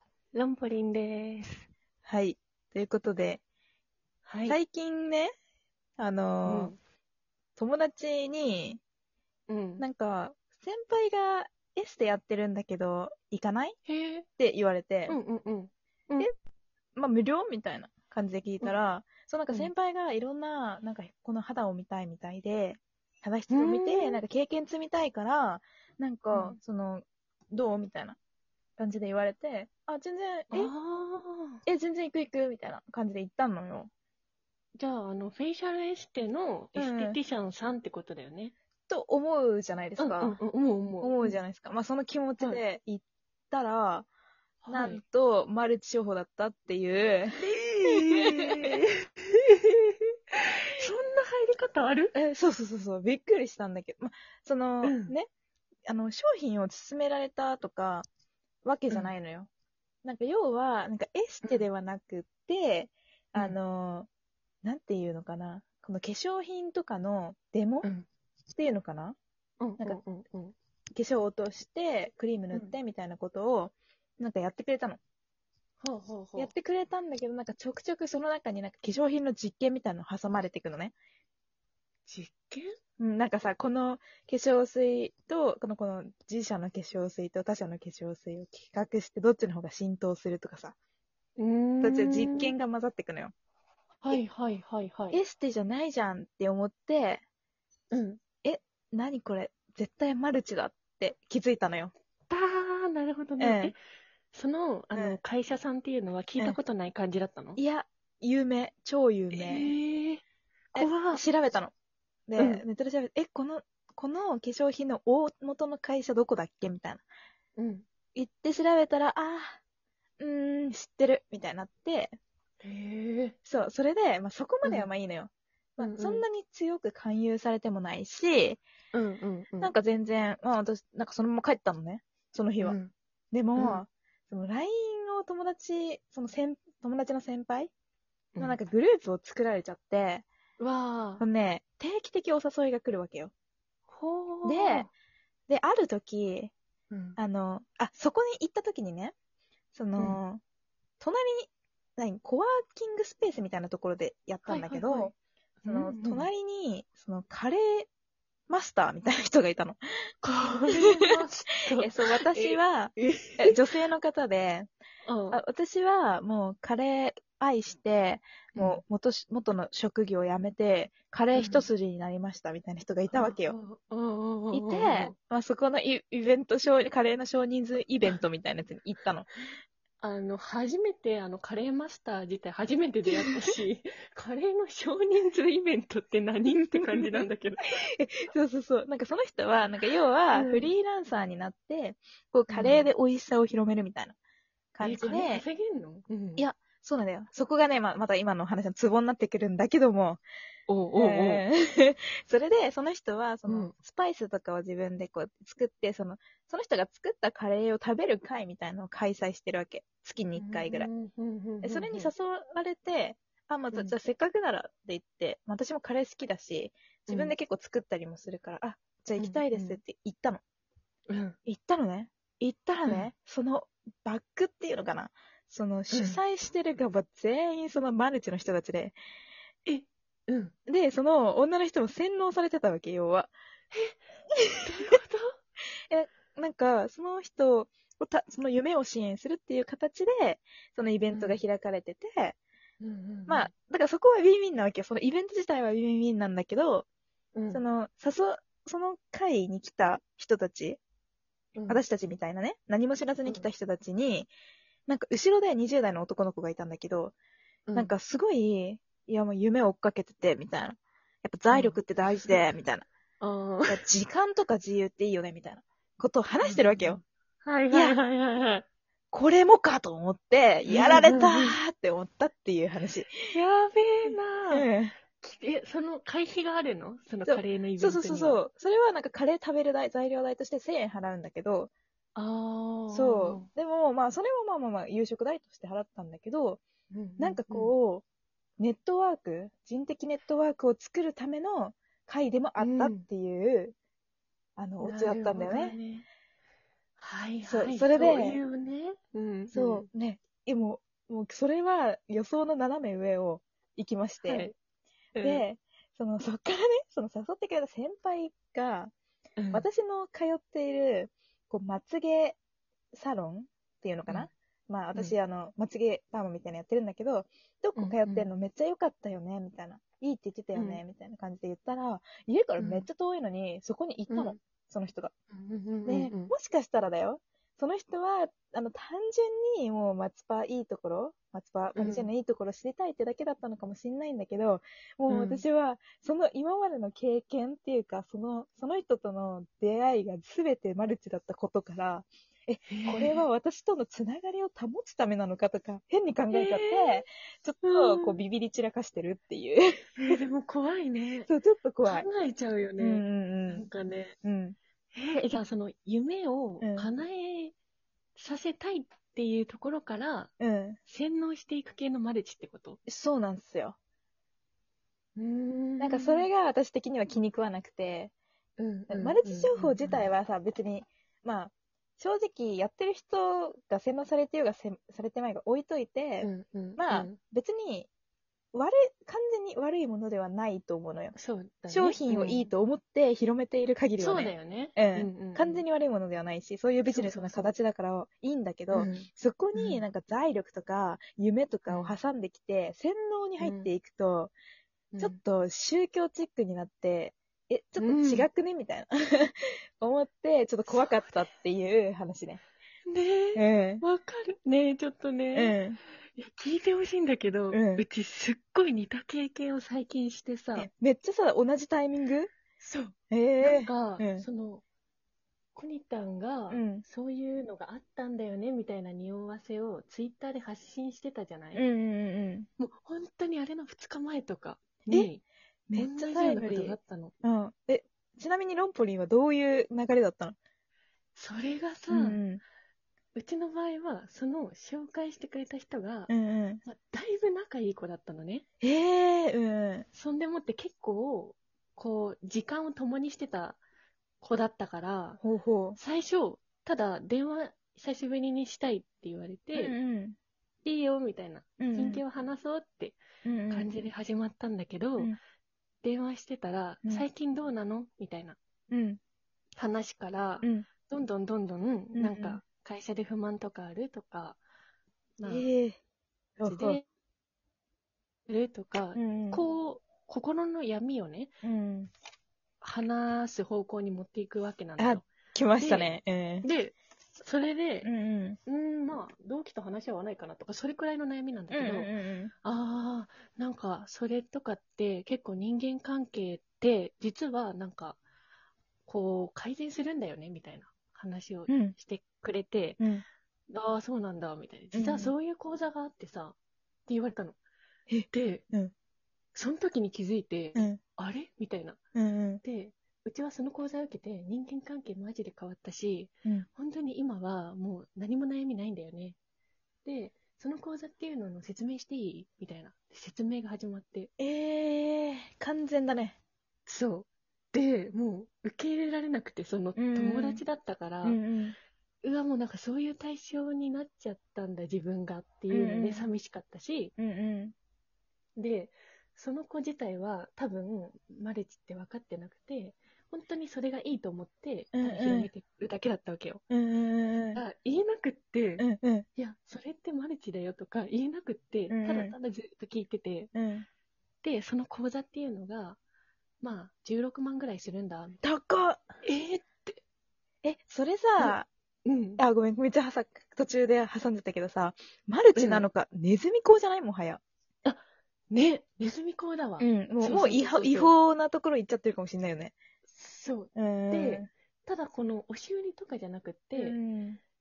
ロンポリンです。はい。ということで、はい。最近ね、あうのーん。友達に、うん、なんか、先輩がエステやってるんだけど、行かないっへえ。て言われて、うんうんうん。まあ無料みたいな感じで聞いたら、そうなんかうん先輩がいろんな、なんかこの肌を見たいみたいで、肌質を見うて、んなんか経験積みたいから、なんかう、んその、どうみたいな感じで言われて、あ、全あ然、あ。え、え、全然行く行くみたいな感じで行ったのよ。じゃあ、あの、フェイシャルエステのエステティシャンさんってことだよね。と思うじゃないですか。うんうんうん、思う思う。思うじゃゃないですか。まあその気持ちで行ったら、ん。なはんい。と、マルチ商法だったっていう。 えーそんな入り方あるえ、そうそうそうそう、びっくりしたんだけど、ま、その、うんね、あの、商品を勧められたとか、わけじゃないのよ。なんか、要は、なんか、エステではなくて、うんあの、なんていうのかな、この化粧品とかのデモ、うんっていうのかなうんなんかうんうんうん。化粧を落として、クリーム塗ってみたいなことを、なんかやってくれたの。ほうほうほう。やってくれたんだけど、なんかちょくちょくその中になんか化粧品の実験みたいなの挟まれていくのね。実験うん、なんかさ、この化粧水と、この、この自社の化粧水と他社の化粧水を比較して、どっちの方が浸透するとかさ、うーんどっちの実験が混ざってくのよ。はいはいはいはい。エステじゃないじゃんって思って、うん。何これ、絶対マルチだって気づいたのよ。あー、なるほどね。えええその、あうの、ん会社さんっていうのは聞いたことない感じだったのいや、有名、超有え名。ー、怖っ。調べたの。で、うんネットで調べて、え、この、この化粧品の大元の会社どこだっけみたいな。うん。行って調べたら、ああ、うーん、知ってる、みたいになって、えそう、それで、まあ、そこまでうはんまあいいのよ。うまあんうん、そんなに強く勧誘されてもないし、ー。うんうんうん。なんか全然、まあ私、なんかそのまま帰ったのね、その日は。うんでも、うんその LINE を友達、その先、友達の先輩うのんなんかグループを作られちゃって、わそー。のね、定期的お誘いが来るわけよ。ほー。で、で、ある時、うん、あの、あ、そこに行った時にね、その、隣に、何、コワーキングスペースみたいなところでやったんだけど、はいはいその、うんうん隣に、その、カレーマスターみたいな人がいた の。これはちょっえ、そう、私は、ええ女性の方で、と、あ私はもうカレー愛して、うんもう元し元の職業を辞めて、カレー一筋になりましたみたいな人がいたわけよ。よ。うんうんうんいうんうんて、まあ、そこのイイベント少、カレーの少人数イベントみたいなやつに行ったの。あの、初めて、あの、カレーマスター自体初めて出会った し、カレーの少人数イベントって何って感じなんだけど。 そうそうそう。なんかその人は、なんか要はうんフリーランサーになって、こうカレーで美味しさを広めるみたいな感じで、え金稼げんの、うんいやそうなんだよ。そこがね、まあまた今のお話のツボになってくるんだけども、おうおうおう、えー それで、その人は、そうのん、スパイスとかを自分でこう、作って、その、その人が作ったカレーを食べる会みたいなのを開催してるわけ。月に1回ぐらい。でいそれに誘われて、あ、まあ、じゃうんじゃあせっかくならって言って、まあ私もカレー好きだし、自分うでん結構作ったりもするから、あ、じゃあ行きたいですって言ったの。うん行ったのね。行ったらうね、その、バックっていうのかな。その、主催してる側全員そのマルチの人たちで、うん。で、その女の人も洗脳されてたわけ、要は。 なんか、その人をた、その夢を支援するっていう形で、そのイベントが開かれてて、うんうんうんまあ、、だからそこはウィンウィンなわけよ。そのイベント自体はウィンウィンなんだけど、うんそ、の、誘う、その会に来た人たち、うん、私たちみたいなね、何も知らずに来た人たちに、なんか後ろで20代の男の子がいたんだけど、うなん、かすごい、いやもう夢を追っかけてて、みたいな。やっぱ財力って大事で、みたいな。あーいや時間とか自由っていいよね、みたいなことを話してるわけよ。。はいはいはいはいはい。これもかと思って、うんやられたーって思ったっていう話。やべえなぁ、うんきえ、その会費があるのそのそうカレーのイベントそうにそうは。。そうそうう。それはなんかカレー食べる代材料代として1000円払うんだけど、あーそう。でもまあそれもまあまあまあ夕食代として払ったんだけど、う。なんかこう、ネットワーク、人的ネットワークを作るための会でもあったっていう、あの、オチだったんだよなるね。ほどね。はいそはい。それでそういうね。うん。そう、ね。え、もう、もう、それは予想の斜め上を行きましうん。て、はい、で、その、そっからね、その誘ってくれた先輩が、うん、うん、私の通っている、こう、まつげサロンっていうのかな、まあ、私、あの、まつげパーマみたいなのやってるんだけど、どこ通ってんのめっちゃ良かったよね、みたいな。いいって言ってたよね、うみたいな感じで言ったら、家からめっちゃ遠いのに、そこに行ったの、うんその人が。うん、で、うんうんもしかしたらだよ、その人は、あの、単純にもう松葉いいところ、松葉、うんマルシェのいいところ知りたいってだけだったのかもしれないんだけど、もううん私は、その今までの経験っていうか、その、その人との出会いが全てマルチだったことから、これは私とのつながりを保つためなのかとか、変に考えちゃって、ちょっとうこうんビビり散らかしてるっていう。えーでも怖いね。 そう、ちょっと怖い。考えちゃうようね。んうんなんかね。うん。うん。えーじゃあその夢をうん叶えさせたいっていうところからうん。洗脳していく系のマルチってことそうなんですよ。ななんかそれが私的には気に食わなくて、マルチ商法自体は、はさ、別に、まあ、正直やってる人が洗脳されてようがせんされてないが置いといて、うんうんまあうん別に悪い、完全に悪いものではないと思うのよ。そうだね、商品をいいと、と思って広めている限りそはうだね、よね。うんうんうん完全に悪いものではないし、そういうビジネスのそうそう形だからいいんだけうど、んそこにうんなんか財力とか夢とかを挟んできて、洗脳に入っていくと、ちょっと宗教チックになって、え、ちょっと違くね、みたいな。 思って、ちょっと怖かったっていう話ね。うんねうえわかる。ねえちょっとん。ね、ういや聞いてほしいんだけど、ううんちすっごい似た経験を最近してさ、ん。めっちゃさ、同じタイミングそう。えなえんか、うんその、コニタンが、うん。そういうのがあったんだよねみたいな匂わせをツイッターで発信してたじゃない、うんうんうん。もう本当にあれの2日前とかに、めっちゃ同じタようイなムこリとがあーっ。たの。うん。え、ちなみにロンポリンはどういう流れだったのそれがさ、ううんうん。ちの場合は、その紹介してくれた人が、うんうん。まあ、だいぶ仲いい子だったのね。ええうん。そんでもって結構、こう、時間を共にしてた子だったから、ほうほ最初、ただ電話久しぶりにしたいって言われう。て、うんいいよみたいな、うん。近況を話そうってうんうん感じで始まったんだけど、うん電話してたら、うん最近どうなのみたいなうん。話から、うん。どんどんどんどん、んなんか、会社で不満とかあるとか、まあ、ええほう自ほうで、あるとかう、んうん。こう、心の闇をね、うん。話す方向に持っていくわけなんだよ。来ましたね。うん。で、それでう、んうん。うーん、まあ、同期と話し合わないかなとか、それくらいの悩みなんだうんけど、うんああ、なんか、それとかって、結構人間関係って、実はなんか、こう、改善するんだよね、みたいな話をうん。うん。してくれて、うん。ああ、そうなんだ、みたいな。うん実はそういう講座があってさ、って言われたの。えで、うんその時に気づいて、うん。あれみたいな。うん。で、うちはその講座を受けて、人間関係マジで変わったし、うん本当に今はもう何も悩みないんだよね。で、その講座っていうのの説明していいみたいな。説明が始まって。ええ完全だね。そう。で、もう受け入れられなくて、そのうん友達だったから、うんうん。うわ、もうなんかそういう対象になっちゃったんだ、自分がっていううのんうんで寂しかったし、うんうで、その子自体は多分、マルチって分かってなくて、本当にそれがいいと思って、うんうんただ広めてるだけだったわけよ。ん。うんうんうん。あ言えなくって、うんうんいや、それってマルチだよとか言えなくって、うんうんただただずっと聞いてて、うん。で、その講座っていうのが、まあ、16万ぐらいするんだ。高っえー、え、それさ、うん。あ、ごめん、めっちゃはさ途中で挟んでたけどさ、マルチなのか、ネズミ講じゃないもはや。ね、ネズミ講だわ。ん。そうそもうそうう、そうもう違法、違法なところ行っちゃってるかもしれないよね。そう。うん。で、ただこの押し売りとかじゃなくって、うん。